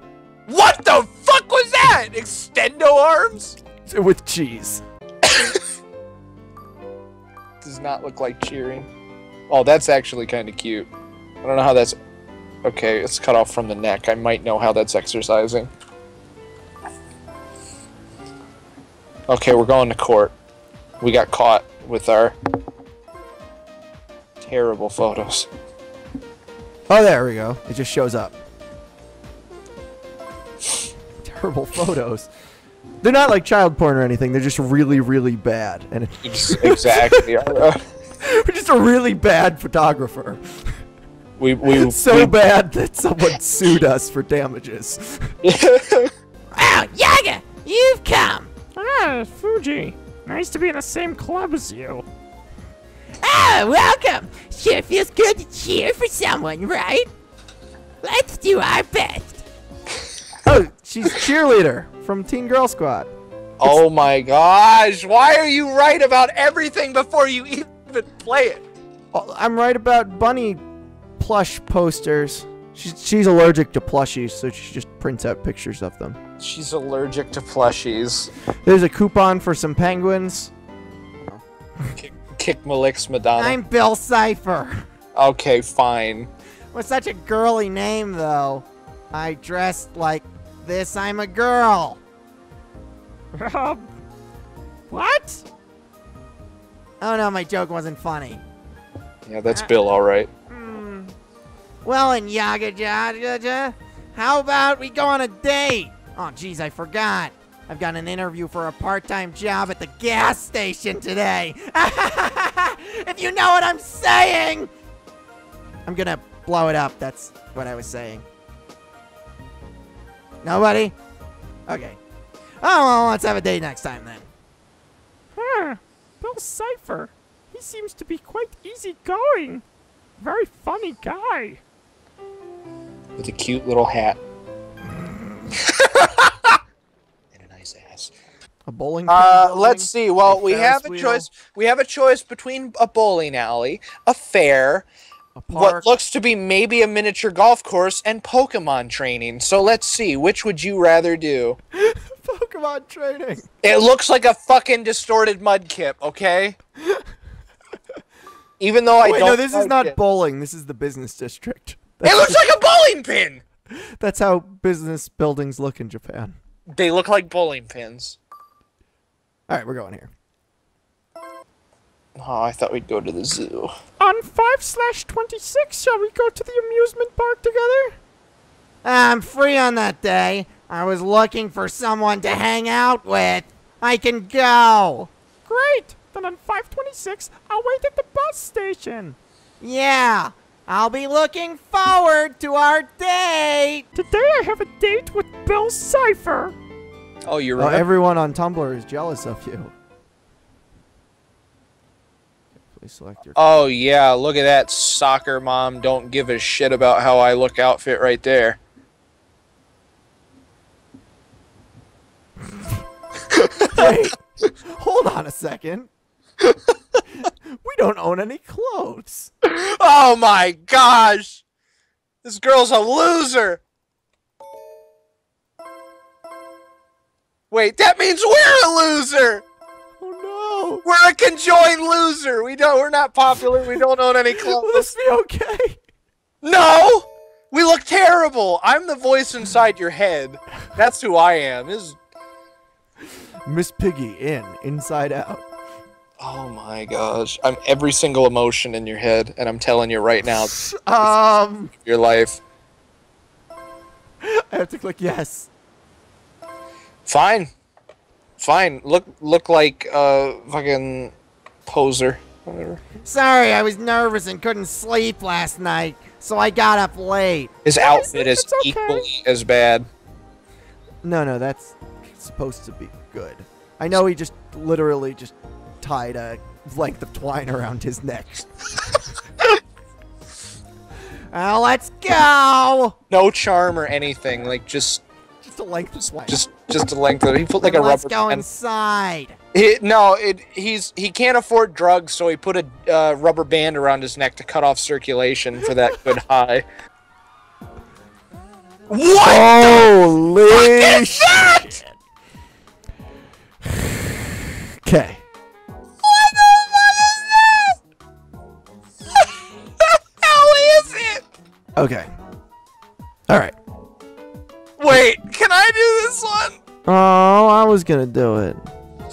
what the fuck was that? Extendo arms? With cheese. Does not look like cheering. Oh, that's actually kind of cute. I don't know how that's. Okay, it's cut off from the neck. I might know how that's exercising. Okay, we're going to court. We got caught with our terrible photos. Oh, there we go. It just shows up. Terrible photos. They're not like child porn or anything. They're just really, really bad. And exactly. we're just a really bad photographer. We we So we, bad that someone sued us for damages. Wow, Yaga, you've come. Ah, Fuji. Nice to be in the same club as you. Ah, welcome. Sure feels good to cheer for someone, right? Let's do our best. Oh, she's cheerleader from Teen Girl Squad. oh my gosh! Why are you right about everything before you even play it? Oh, I'm right about bunny plush posters. She's, she's allergic to plushies, so she just prints out pictures of them. She's allergic to plushies. There's a coupon for some penguins. Kick, kick Malik's Madonna. I'm Bill Cipher. Okay, fine. With such a girly name, though. I dressed like this. I'm a girl. What? Oh no, my joke wasn't funny. Yeah, that's Bill, all right. Well, and Yaga Jaja, how about we go on a date? Oh, geez, I forgot. I've got an interview for a part-time job at the gas station today. if you know what I'm saying. I'm gonna blow it up. That's what I was saying. Nobody? Okay. Oh, well, let's have a date next time then. Huh. Bill Cipher. He seems to be quite easygoing. Very funny guy. With a cute little hat. and a nice ass. A bowling pin Uh, building? let's see. Well, a we Ferris have a wheel, choice. We have a choice between a bowling alley, a fair, A what looks to be maybe a miniature golf course, and Pokemon training. So let's see. Which would you rather do? Pokemon training. It looks like a fucking distorted Mudkip. Okay. Even though I Wait, don't. no, this is not it. bowling. This is the business district. It looks like a bowling pin. that's how business buildings look in Japan. They look like bowling pins. All right, we're going here. Oh, I thought we'd go to the zoo. On 5 slash 26, shall we go to the amusement park together? I'm free on that day. I was looking for someone to hang out with. I can go. Great! Then on 526, I'll wait at the bus station. Yeah, I'll be looking forward to our date. Today I have a date with Bill Cipher. Oh, you Oh, remember? everyone on Tumblr is jealous of you. Please select your. oh yeah, look at that soccer mom. Don't give a shit about how I look outfit right there. Wait, hold on a second. don't own any clothes. Oh my gosh! This girl's a loser! Wait, that means we're a loser! Oh no! We're a conjoined loser! We don't we're not popular, we don't own any no. Will clothes. this be okay? No! We look terrible! I'm the voice inside your head. That's who I am. Is Miss Piggy in Inside Out. Oh my gosh. I'm every single emotion in your head, and I'm telling you right now, Um, your life. I have to click yes. Fine. Fine. Look look like uh fucking poser. Whatever. Sorry, I was nervous and couldn't sleep last night, so I got up late. His outfit is okay. equally as bad. No, no, that's supposed to be good. I know he just literally just tied a length of twine around his neck. uh, let's go. No charm or anything. Like just Just a length of twine. just just a length of he put like a let's rubber go band. inside. He, no, it he's he can't afford drugs, so he put a uh, rubber band around his neck to cut off circulation for that good high. What? Holy shit! Okay. Okay. All right. Wait, can I do this one? Oh, I was gonna do it.